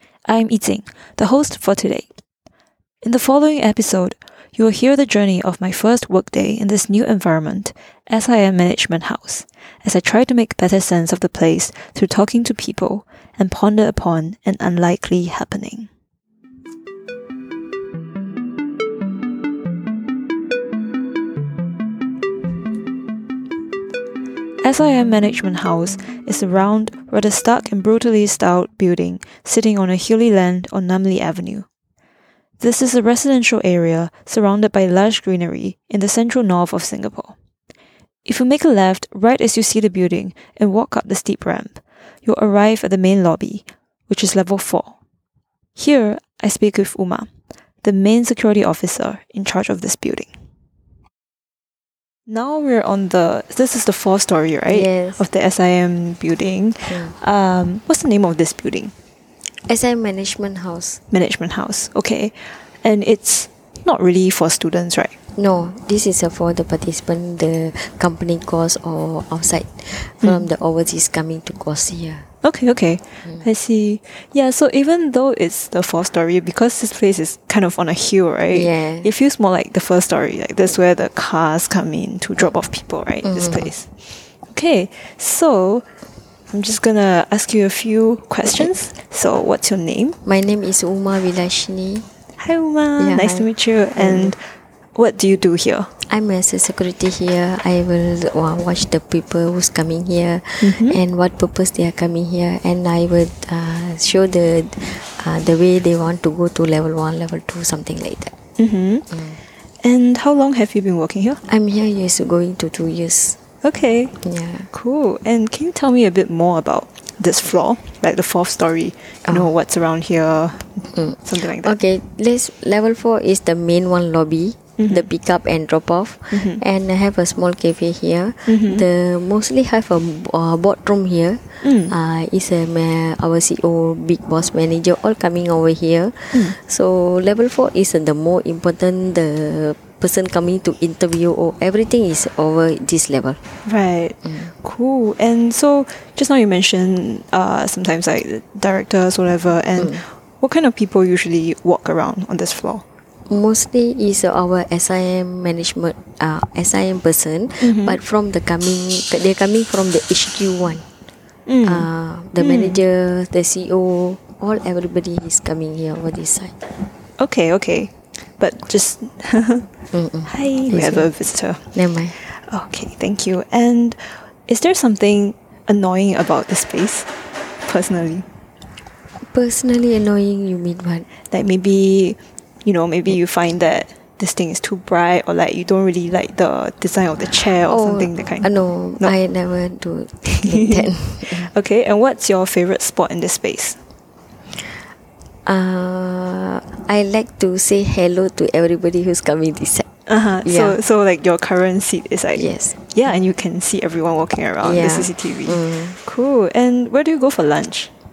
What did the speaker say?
I'm Yiting, the host for today. In the following episode, you will hear the journey of my first workday in this new environment, SIM Management House, as I try to make better sense of the place through talking to people and ponder upon an unlikely happening. SIM Management House is a round, rather stark and brutally styled building sitting on a hilly land on Namli Avenue. This is a residential area surrounded by lush greenery in the central north of Singapore. If you make a left right as you see the building and walk up the steep ramp, you'll arrive at the main lobby, which is level 4. Here, I speak with Uma, the main security officer in charge of this building. Now we're on the, this is the fourth story, right? Yes. Of the SIM building. Um, what's the name of this building? SIM Management House. Management House. Okay. And it's not really for students, right? No, this is uh, for the participant, the company course or outside from the overseas coming to course here. Okay, okay. Mm. I see. Yeah, so even though it's the fourth story, because this place is kind of on a hill, right? Yeah. It feels more like the first story. Like that's where the cars come in to drop off people, right? Mm. This place. Okay, so I'm just gonna ask you a few questions. So, what's your name? My name is Uma Vilashini. Hi, Uma. Yeah, nice hi. to meet you. And what do you do here? I'm as a security here. I will uh, watch the people who's coming here and what purpose they are coming here, and I will uh, show the uh, the way they want to go to level one, level two, something like that. Mm-hmm. Mm. And how long have you been working here? I'm here years going to two years. Okay. Yeah. Cool. And can you tell me a bit more about this floor, like the fourth story? You know what's around here, something like that. Oh. Mm. Okay, let's level four is the main one lobby, Mm-hmm. the pick up and drop off, and I have a small cafe here. Mm-hmm. The mostly have a uh, boardroom here. Mm-hmm. Mm. Uh, is a ma- our CEO, big boss manager, all coming over here. Mm. So level four is the more important. The person coming to interview or everything is over this level. Right. mm. Cool. And so just now you mentioned uh, sometimes like the directors, whatever, and Mm. what kind of people usually walk around on this floor? mostly is our SIM management uh, SIM person Mm-hmm. but from the coming they're coming from the HQ one Mm-hmm. Mm. uh, the manager the CEO all everybody is coming here over this side Okay, okay. But just hi, we have a visitor. never mind Okay, thank you. And is there something annoying about this space, personally? personally annoying you mean what like maybe you know maybe you find that this thing is too bright or like you don't really like the design of the chair or something that kind uh, no, No. I never do like that okay and what's your favorite spot in this space uh, I like to say hello to everybody who's coming this side uh-huh so Yeah. so like your current seat is like yes yeah and you can see everyone walking around Yeah. Mm. the cctv cool and where do you go for lunch